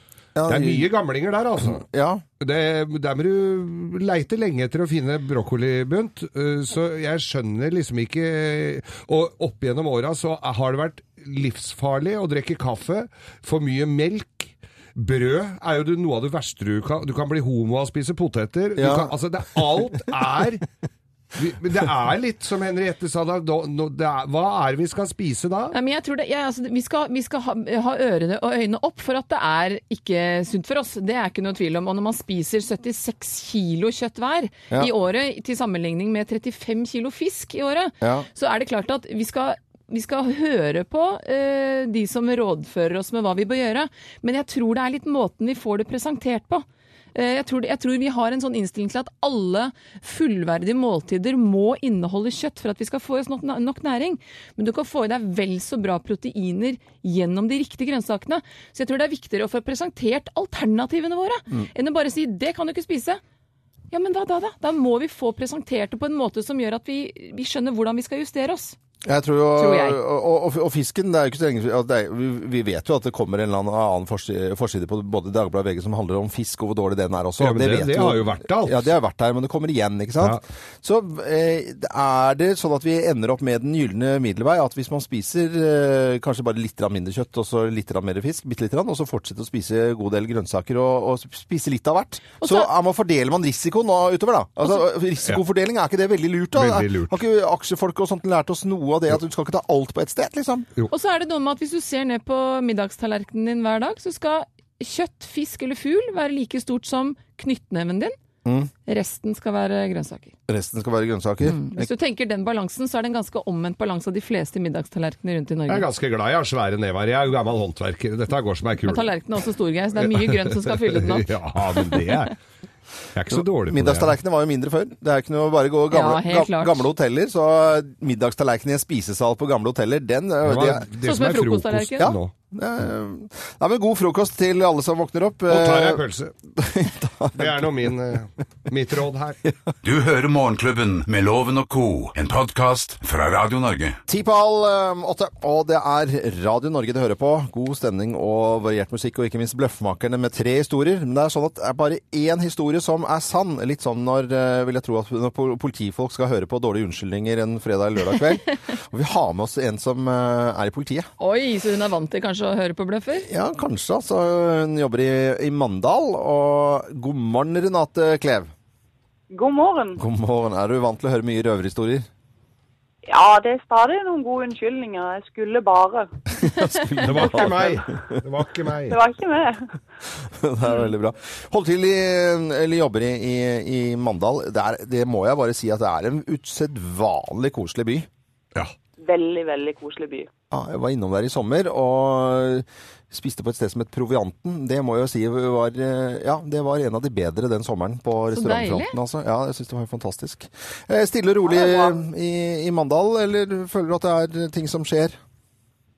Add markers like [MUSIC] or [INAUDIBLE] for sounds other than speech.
Ja, Det er mye gamlinger der, altså. Ja, Det, der må du leite lenge etter å finne brokkolibunt, så jeg skjønner liksom ikke Og opp gjennom åra så har det vært livsfarlig å drikke kaffe, for mye melk. Brød er jo noe av det verste du kan Du kan bli homo av å spise poteter. Du Ja. kan, altså, det, alt er men det er litt som Henriette sa da. er, hva er det vi skal spise da? Nei, men jeg tror det, jeg, altså, vi skal, vi skal ha, ha ørene og øynene opp for at det er ikke sunt for oss. Det er ikke noe tvil om. Og når man spiser 76 kilo kjøtt hver Ja. i året, til sammenligning med 35 kilo fisk i året, Ja. så er det klart at vi skal vi skal høre på uh, de som rådfører oss med hva vi bør gjøre, men jeg tror det er litt måten vi får det presentert på. Eh, Jeg tror, jeg tror vi har en sånn innstilling til at alle fullverdige måltider må inneholde kjøtt for at vi skal få i oss nok, nok næring. Men du kan få i deg vel så bra proteiner gjennom de riktige grønnsakene. Så jeg tror det er viktigere å få presentert alternativene våre, enn å bare si 'det kan du ikke spise'. Ja, men da, da, da. Da må vi få presentert det på en måte som gjør at vi, vi skjønner hvordan vi skal justere oss. Jeg tror jo, Tror jeg. Og, og, og fisken, det er jo ikke så lenge det er, vi, vi vet jo at det kommer en eller annen, annen forside, forside på både Dagbladet og VG som handler om fisk, og hvor dårlig den er også. Ja, men det- vet det jo- har jo vært alt. Ja, det har vært der, men det kommer igjen, ikke sant? Så eh, er det sånn at vi ender opp med den gylne middelvei, at hvis man spiser eh, kanskje bare litt mindre kjøtt, og så litt mer fisk, bitte litt grann, og så fortsetter å spise god del grønnsaker og, og spise litt av hvert, så, så- er man, fordeler man risikoen utover, da. Altså, risikofordeling, er ikke det veldig lurt? da? Veldig lurt. Har ikke aksjefolk og sånt lært oss noe av det, at du skal ikke ta alt på ett sted, liksom? Og så er det noe med at hvis du ser ned på middagstallerkenen din hver dag, så skal kjøtt, fisk eller fugl være like stort som knyttneven din. Resten skal være grønnsaker. Resten skal være grønnsaker. Hvis du tenker den balansen, så er det en ganske omvendt balanse av de fleste middagstallerkenene rundt i Norge. Jeg er ganske glad jeg har svære never. Jeg er jo gammel håndverker. Dette går som ei kule. tallerkenen er også stor, Geir, så det er mye grønt som skal fylle den opp. [LAUGHS] Ja, men det er Jeg er ikke så dårlig på det. Middagstallerkenene var jo mindre før. Det er ikke noe bare gå gamle, Ja, ga- gamle hoteller. Så middagstallerken i en spisesal på gamle hoteller, den Det det, var det, det Sånn som som er en frokost frokosttallerken. Ja. nå. Nei, men God frokost til alle som våkner opp. Og tar jeg Eh, [LAUGHS] pølse. Det er nå min, mitt råd her. Du hører Morgenklubben med Loven og co., en podkast fra Radio Norge. Ti på halv åtte, og det er Radio Norge du hører på. God stemning og variert musikk, og ikke minst Bløffmakerne med tre historier. Men det er sånn at det er bare én historie som er sann. Litt sånn når, eh, vil jeg tro, at når politifolk skal høre på dårlige unnskyldninger en fredag eller lørdag kveld. [LAUGHS] og vi har med oss en som eh, er i politiet. Oi, så hun er vant til kanskje å høre på bløffer? Ja, kanskje. Altså, hun jobber i, i Mandal. Og god morgen, Renate Klev. God morgen. God morgen. Er du vant til å høre mye røverhistorier? Ja, det er stadig noen gode unnskyldninger. Jeg skulle bare. [LAUGHS] Det var ikke meg. Det var ikke meg. Det var ikke meg. [LAUGHS] Det er veldig bra. Hold til i, eller jobber i, i, i Mandal. Det, er, det må jeg bare si at det er en usedvanlig koselig by. Ja. Veldig, veldig koselig by. Ja, jeg var innom der i sommer og spiste på et sted som het Provianten. Det må jeg jo si var, eh, ja, det var en av de bedre den sommeren på restaurantfronten. Altså. Ja, jeg syns det var fantastisk. Eh, Stille og rolig Ja, i, i Mandal, eller føler du at det er ting som skjer